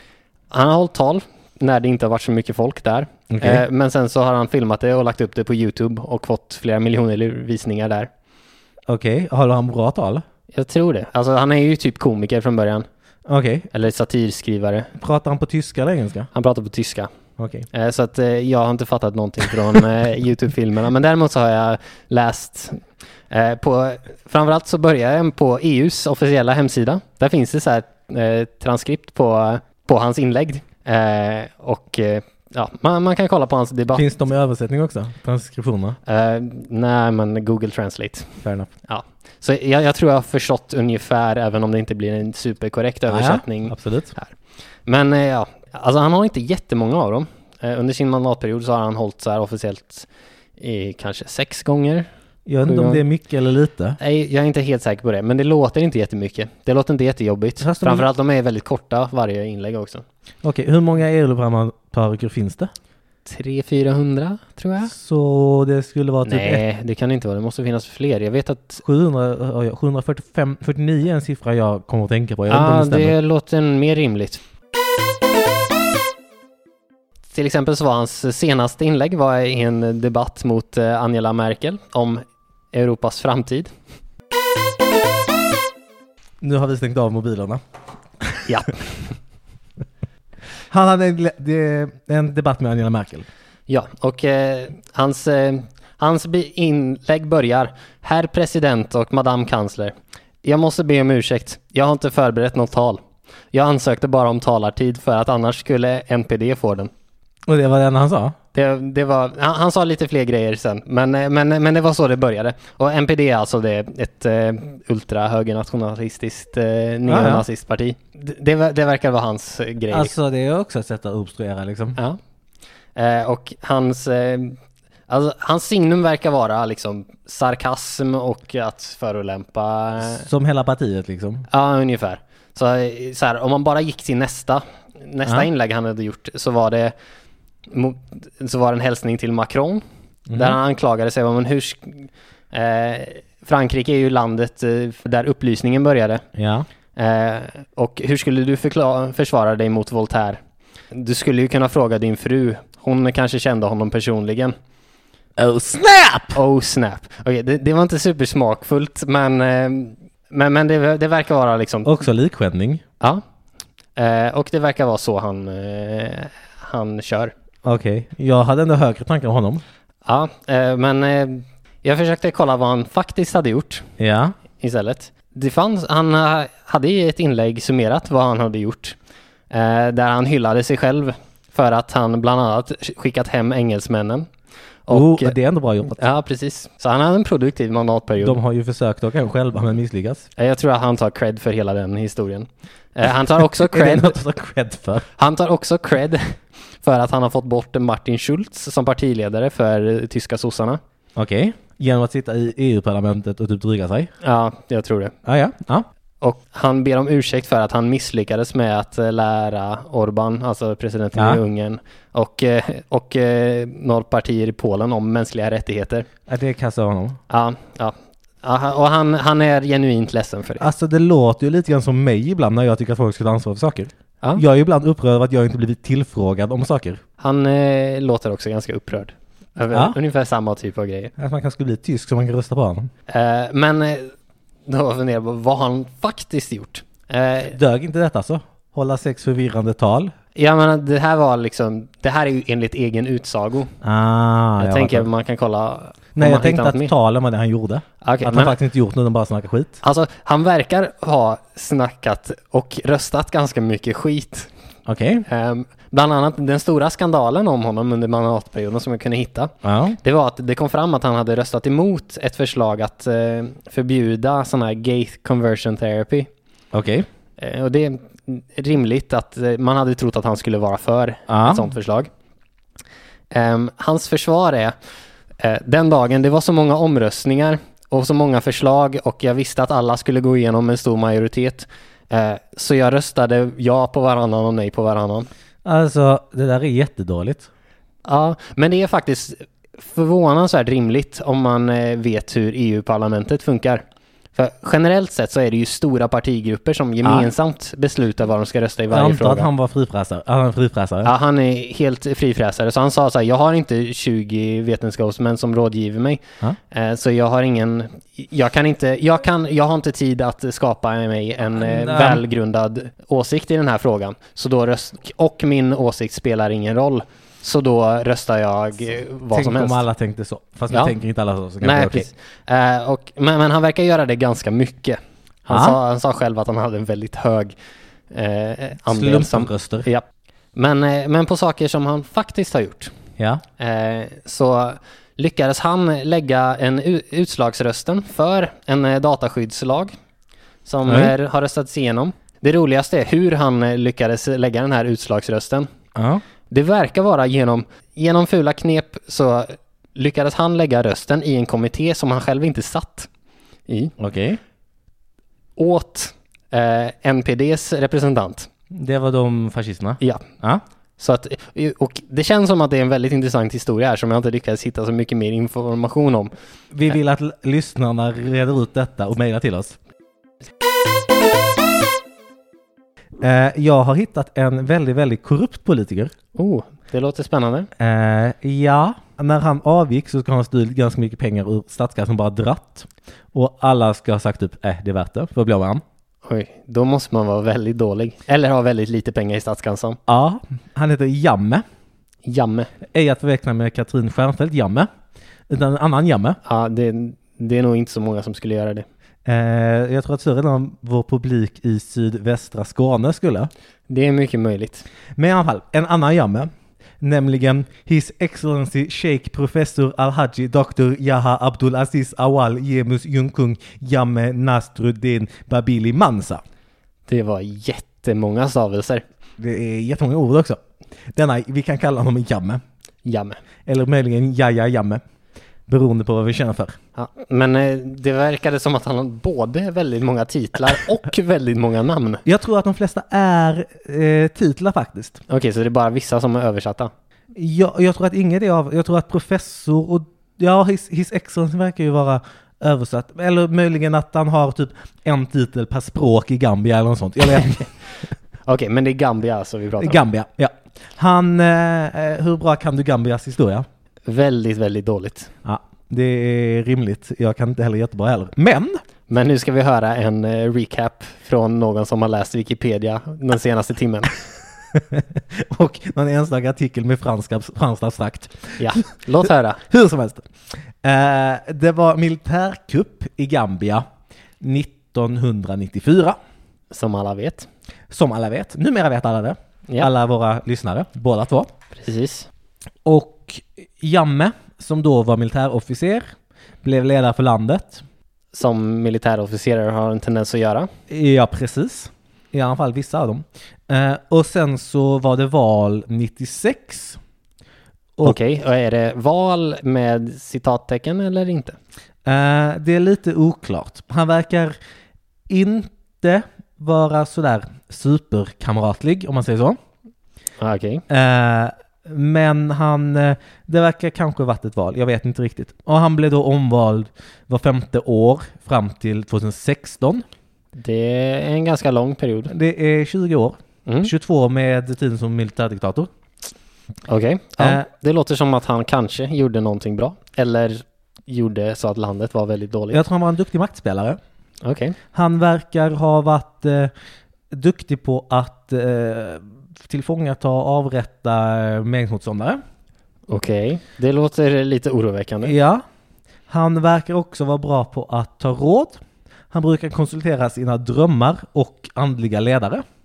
han har hållit tal när det inte har varit så mycket folk där. Okej. Eh, Men sen så har han filmat det och lagt upp det på YouTube och fått flera miljoner visningar där. Okej, håller han bra tal? Jag tror det. Alltså han är ju typ komiker från början. Okej, Eller satirskrivare. pratar han på tyska eller engelska? Han pratar på tyska. Okej. Eh, Så att eh, jag har inte fattat någonting från eh, YouTube-filmerna. Men däremot så har jag läst eh, på, framförallt så börjar jag på EUs officiella hemsida. Där finns det så här eh, transkript på, på hans inlägg. Eh, Och eh, ja, man, man kan kolla på hans debatt. Finns de i översättning också? Transkriptionerna? Eh, Nej, men Google Translate. Fair enough. Så jag, jag tror jag har förstått ungefär, även om det inte blir en superkorrekt översättning. Ja, absolut. Men eh, ja, alltså han har inte jättemånga av dem. Eh, Under sin mandatperiod så har han hållit så här officiellt i kanske sex gånger. Jag vet inte om det är mycket eller lite. Nej, jag är inte helt säker på det, men det låter inte jättemycket. Det låter inte jättejobbigt. Fast de- Framförallt de är väldigt korta, varje inlägg också. Okej, hur många EU-parlamentariker finns det? 300-400 tror jag. Så det skulle vara typ ett- Nej, det kan det inte vara. Det måste finnas fler. Jag vet att... 700, oj, 745, 49 är en siffra jag kommer att tänka på. Jag vet inte Ja, om det Ah, det, stämmer. låter mer rimligt. Till exempel så var hans senaste inlägg var i en debatt mot eh, Angela Merkel om Europas framtid. Nu har vi stängt av mobilerna. Ja. Han hade en, gla- det- en debatt med Angela Merkel. Ja, och eh, hans, eh, hans bi- inlägg börjar. Herr president och madame kansler. Jag måste be om ursäkt. Jag har inte förberett något tal. Jag ansökte bara om talartid för att annars skulle NPD få den. Och det var det enda han sa. Det, det var, han, han sa lite fler grejer sen, men, eh, men, men det var så det började. Och NPD är alltså det, ett eh, ultrahögernationalistiskt eh, neonazistparti. Det, det, ver- det verkar vara hans eh, grej. Alltså det är också ett sätt att obstruera liksom. Ja. Eh, och hans, eh, alltså, hans signum verkar vara liksom sarkasm och att förolämpa. eh, Som hela partiet liksom. Ja, ungefär. Så, eh, så här, om man bara gick till nästa, nästa Ja. inlägg han hade gjort så var det mo- så var det en hälsning till Macron. Där han anklagade sig, men hur... sk- Eh, Frankrike är ju landet eh, där upplysningen började. Ja. Eh, och hur skulle du förkla- försvara dig mot Voltaire? Du skulle ju kunna fråga din fru. Hon kanske kände honom personligen. Oh snap! Oh snap. Okej, det, det var inte supersmakfullt, men, eh, men, men det, det verkar vara liksom... Också likskändning. Ja. Eh, och det verkar vara så han, eh, han kör. Okej, jag hade ändå högre tankar om honom. Ja, eh, men eh, jag försökte kolla vad han faktiskt hade gjort Ja. istället. Det fanns, han eh, hade i ett inlägg summerat vad han hade gjort. eh, Där han hyllade sig själv för att han bland annat skickat hem engelsmännen. Och, Och, oh, det är ändå bra jobbat. Ja, precis. Så han hade en produktiv mandatperiod. De har ju försökt åka hem själva men misslyckats. Eh, Jag tror att han tar cred för hela den historien. Eh, Han tar också Är det cred, något att ta cred för? han tar också cred för att han har fått bort Martin Schulz som partiledare för eh, tyska sossarna. Okej. Genom att sitta i EU-parlamentet och typ dryga sig? Ja, jag tror det. Ah, ja, ja. Och han ber om ursäkt för att han misslyckades med att eh, lära Orbán, alltså presidenten Ja. i Ungern, och, eh, och eh, några partier i Polen om mänskliga rättigheter. ja. Det kastar honom. Ja, ja. Aha, och han, han är genuint ledsen för det. Alltså det låter ju lite grann som mig ibland när jag tycker att folk ska ta ansvar för saker. Ja. Jag är ibland upprörd över att jag inte blivit tillfrågad om saker. Han eh, låter också ganska upprörd. Över Ja. ungefär samma typ av grejer. Att man kanske skulle bli tysk så man kan rösta på honom. Eh, men eh, då funderar jag på vad har han faktiskt gjort. Eh, Dög inte detta så? Hålla sex förvirrande tal? jag menar, det här var liksom, det här är ju enligt egen utsago. Ah, jag tänker man kan kolla om Nej, man jag hittar tänkte något att mer. talen var det han gjorde. Okej, att han men- faktiskt inte gjort något, utan bara snackar skit. Alltså, han verkar ha snackat och röstat ganska mycket skit. Okej. Ehm, bland annat den stora skandalen om honom under mandatperioden som jag kunde hitta. Ja. Det var att det kom fram att han hade röstat emot ett förslag att eh, förbjuda sån här gate conversion therapy. Okej. Eh, Och det är rimligt att eh, man hade trott att han skulle vara för Ja. ett sånt förslag. Ehm, hans försvar är, eh, den dagen det var så många omröstningar och så många förslag och jag visste att alla skulle gå igenom med en stor majoritet. eh, så jag röstade ja på varannan och nej på varannan. Alltså, det där är jättedåligt. Ja, men det är faktiskt förvånansvärt rimligt om man eh, vet hur EU-parlamentet funkar. För generellt sett så är det ju stora partigrupper som gemensamt beslutar vad de ska rösta i Jag varje antar fråga. att han var frifräsare. Han är en frifräsare. Ja, han är helt frifräsare. Så han sa så här, jag har inte 20 vetenskapsmän som rådgiver mig. Ja. Eh, Så jag har ingen, jag kan inte, jag kan, jag har inte tid att skapa mig en eh, Nej. välgrundad åsikt i den här frågan. Så då röst, och min åsikt spelar ingen roll. Så då röstar jag eh, vad Tänk som helst. om alla tänkte så. Fast Ja. nu tänker inte alla så. så kanske det Nej, är okej. precis. Eh, och, men, men han verkar göra det ganska mycket. Han, Ja. sa, han sa själv att han hade en väldigt hög eh, andel som... Slumpröster. Ja. Men, eh, men på saker som han faktiskt har gjort Ja. eh, så lyckades han lägga en u- utslagsrösten för en eh, dataskyddslag som Oj. eh, har röstats igenom. Det roligaste är hur han eh, lyckades lägga den här utslagsrösten. Ja. Det verkar vara genom, genom fula knep så lyckades han lägga rösten i en kommitté som han själv inte satt i Okej. åt eh, NPDs representant. Det var de fascisterna. Ja. Ja. Så att, och det känns som att det är en väldigt intressant historia här som jag inte lyckats hitta så mycket mer information om. Vi vill att l- lyssnarna reder ut detta och mejlar till oss. Eh, jag har hittat en väldigt, väldigt korrupt politiker. Oh, det låter spännande. Eh, ja, när han avgick så ska han ha stulit ganska mycket pengar ur statskassan bara dratt. Och alla ska ha sagt typ, eh, det är värt det, för att bli av med han. Oj, då måste man vara väldigt dålig. Eller ha väldigt lite pengar i statskassan. Ja, han heter Jamme. Jamme. Ej att förväxla med Katrin Stjernfeldt Jamme, utan en annan Jamme. Ja, det, det är nog inte så många som skulle göra det. Eh, jag tror att större delen av vår publik i sydvästra Skåne skulle. Det är mycket möjligt. Men i alla fall, en annan jamme. Nämligen His Excellency Sheikh Professor Al-Haji Dr. Yaha Abdul Aziz Awal Jemus Junkung Jamme Nasruddin Babili Mansa. Det var jättemånga stavelser. Det är jättemånga ord också. Denna, vi kan kalla honom Jamme. Jamme. Eller möjligen Jaja Jamme. Beroende på vad vi känner för. Ja, men eh, det verkade som att han hade både väldigt många titlar och väldigt många namn. Jag tror att de flesta är eh, titlar faktiskt. Okej, så det är bara vissa som är översatta. Jag, jag tror att inget är av, jag tror att professor och, ja, his, his excellence verkar ju vara översatt. Eller möjligen att han har typ en titel per språk i Gambia eller något sånt. Jag vet inte. Okej, men det är Gambia alltså vi pratar om. Gambia, ja. Han, eh, eh, hur bra kan du Gambias historia? Väldigt, väldigt dåligt. Ja, det är rimligt. Jag kan inte heller jättebra heller. Men! Men nu ska vi höra en eh, recap från någon som har läst Wikipedia den senaste timmen. och någon enstaka artikel med fransk, abs- franskt abstrakt. Ja, låt höra. Hur som helst. Eh, det var militärkupp i Gambia 1994. Som alla vet. Som alla vet. Numera vet alla det. Ja. Alla våra lyssnare, båda två. Precis. Och Jamme, som då var militärofficer, blev ledare för landet. Som militärofficerare har en tendens att göra. Ja, precis. I alla fall vissa av dem. Eh, och sen så var det val 96. Och- Okej, och är det val med citattecken eller inte? Eh, det är lite oklart. Han verkar inte vara sådär superkamratlig, om man säger så. Ah, Okej. Eh, men han, eh, det verkar kanske varit ett val, jag vet inte riktigt. Och han blev då omvald var femte år fram till 2016. Det är en ganska lång period. Det är 20 år, Mm. 22 med tiden som militärdiktator. Okej. Ja. Eh. Det låter som att han kanske gjorde någonting bra. Eller gjorde så att landet var väldigt dåligt. Jag tror han var en duktig maktspelare. Okej. Han verkar ha varit eh, duktig på att eh, tillfångata och avrätta eh, meningsmotståndare. Okej. Det låter lite oroväckande. Ja. Han verkar också vara bra på att ta råd. Han brukar konsultera sina drömmar och andliga ledare.